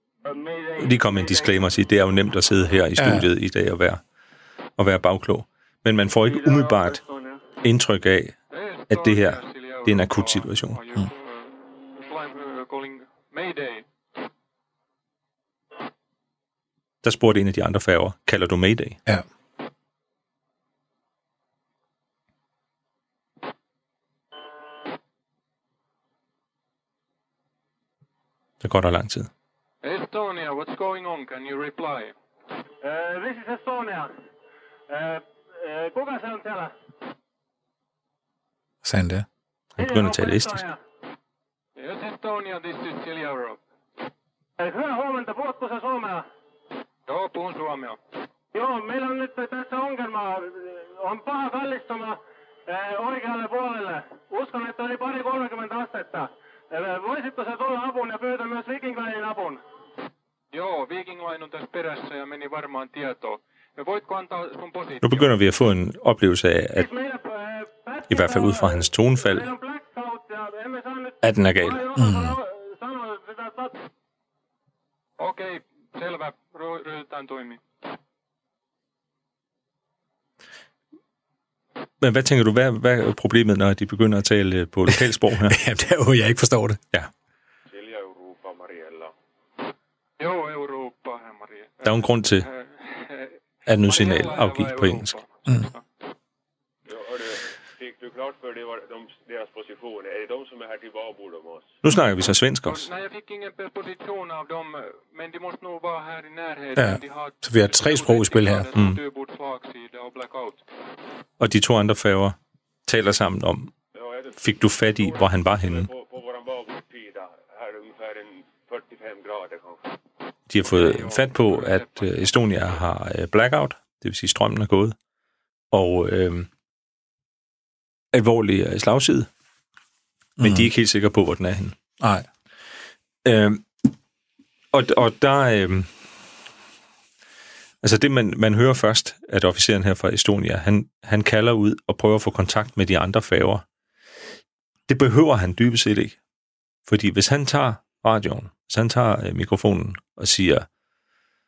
lige komme en disclaimer og sige, det er jo nemt at sidde her i studiet ja. i dag og være, og være bagklog. Men man får ikke umiddelbart indtryk af, at det her det er en akut situation. Mm. Der spurgte en af de andre færger, kalder du Mayday? Ja. Det går der lang tid. Estonia, what's going on? Can you reply? Uh, this is Estonia. Uh, uh, kuka se on siellä? Sagde han det? Han begynder at tale estisk. Yes, Estonia, this is Silja Europe. Hyvää huomenta, puhutko sä suomea? Joo, puhun suomea. Joo, meillä on nyt tässä ongelma. On paha kallistuma oikealle puolelle. Uskon, että oli pari 30 astetta. Voisitko sä tulla apun ja pyytää myös Viking Linein apun? Joo, Viking Line on tässä perässä ja meni varmaan tietoa. Voitko antaa sun positio? Nu begynder vi at få en oplevelse af, at i hvert fald ud fra hans tonefald, at den er gal. Mm. Okei, okay, selvä. Ryhdytään toimimaan. Men hvad tænker du, hvad, hvad er problemet, når de begynder at tale på lokalsprog her? ja, det er jo, jeg ikke forstår det. Ja. Der er jo en grund til, at nu signal afgivet på engelsk. Mm. Nu snakker vi så svensk også. Nej, jeg fik ingen position av dem, men de måste nog vara här i närheten. Ja, de har så vi har tre sprog i spil her. Mm. Og de to andre færger taler sammen om, fik du fat i, hvor han var henne? På, på här ungefär en 45 grader kanske. De har fået fat på, at øh, Estonia har øh, blackout, det vil sige strømmen er gået, og øh, alvorlig øh, slagside, men Mm. de er ikke helt sikre på, hvor den er henne. Nej. Øh, og, og der... Øh, altså det, man, man hører først, at officeren her fra Estonia, han, han kalder ud og prøver at få kontakt med de andre færger. Det behøver han dybest set ikke. Fordi hvis han tager radioen, hvis han tager øh, mikrofonen og siger,